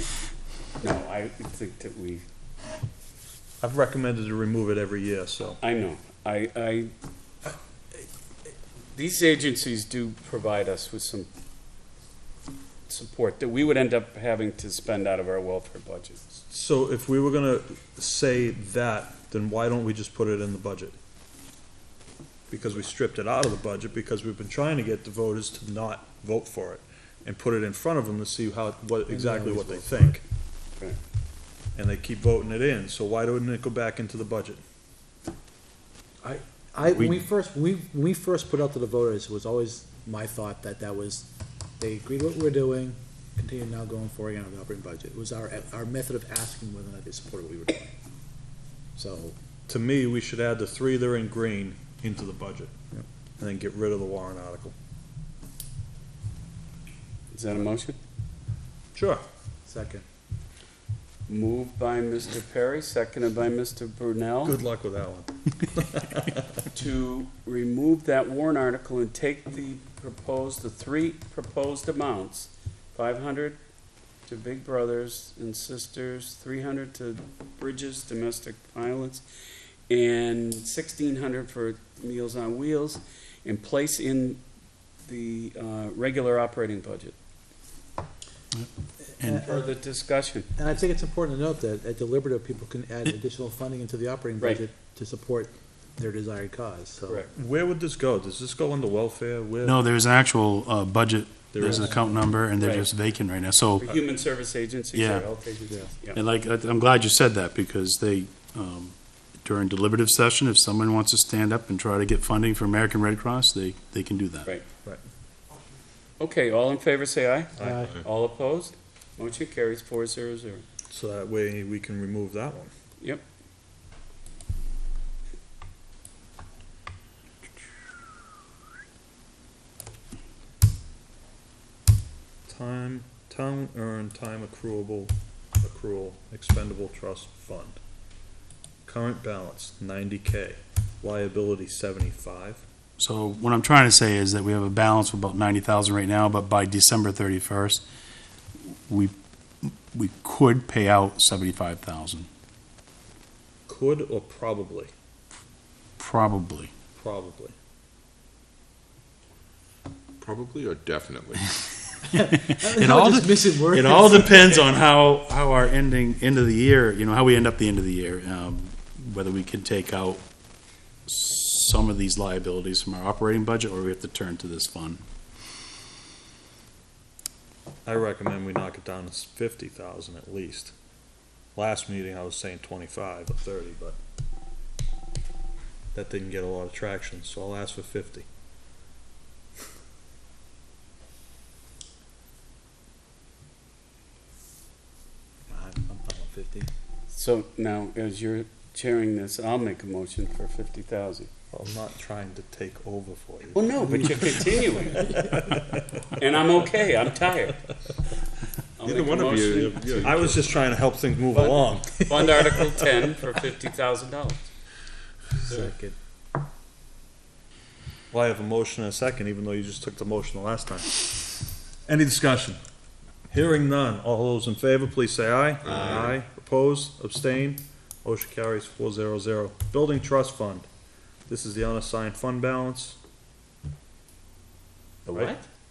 No, I think that we, I've recommended to remove it every year, so. I know, I, I, these agencies do provide us with some support that we would end up having to spend out of our welfare budgets. So if we were gonna say that, then why don't we just put it in the budget? Because we stripped it out of the budget, because we've been trying to get the voters to not vote for it, and put it in front of them to see how, what, exactly what they think. Right. And they keep voting it in, so why don't it go back into the budget? I, when we first, when we, when we first put out to the voters, it was always my thought that that was, they agreed what we were doing, continue now going forward again on the operating budget. It was our, our method of asking whether or not they supported what we were doing. So, To me, we should add the three that are in green into the budget, and then get rid of the warrant article. Is that a motion? Sure. second, Moved by Mr. Perry, seconded by Mr. Brunel, Good luck with that one. to remove that warrant article and take the proposed, the three proposed amounts, five hundred to Big Brothers and Sisters, three hundred to Bridges Domestic Violence, and sixteen hundred for Meals on Wheels, and place in the, uh, regular operating budget. And- Further discussion. and I think it's important to note that at deliberative, people can add additional funding into the operating Right. budget to support their desired cause, so. Correct. Where would this go? Does this go under welfare? Where? No, there's an actual, uh, budget, There there's an is. account number, and they're Right. just vacant right now, so, For human service agencies Yeah. or health agencies. Yeah. and like, I- I'm glad you said that, because they, um, during deliberative session, if someone wants to stand up and try to get funding for American Red Cross, they, they can do that. Right. Okay, all in favor, say aye. Aye. All opposed? Motion carries four zero zero. So that way we can remove that one. Yep. Time, town earned, time accruable, accrual, expendable trust fund. Current balance ninety K, liability seventy-five. So what I'm trying to say is that we have a balance of about ninety thousand right now, but by December thirty-first, we, we could pay out seventy-five thousand, Could or probably, probably. probably. Probably or definitely. It all, Just de- missing words. it all depends on how, how our ending, end of the year, you know, how we end up the end of the year. um, Whether we can take out some of these liabilities from our operating budget, or we have to turn to this fund. I recommend we knock it down to fifty thousand at least. Last meeting, I was saying twenty-five or thirty, but that didn't get a lot of traction, so I'll ask for fifty. I'm, I'm fine with fifty. So now, as you're chairing this, I'll make a motion for fifty thousand. I'm not trying to take over for you. Well, no, but you're continuing. And I'm okay, I'm tired. I'll Either make a one of you, motion. you- I was just trying to help things move But- along. Fund Article ten for fifty thousand dollars. Second, Well, I have a motion and a second, even though you just took the motion the last time. Any discussion? Hearing none, all those in favor, please say aye. Aye. Opposed, abstain, motion carries four zero zero. Building Trust Fund, this is the unassigned fund balance. The Right. what?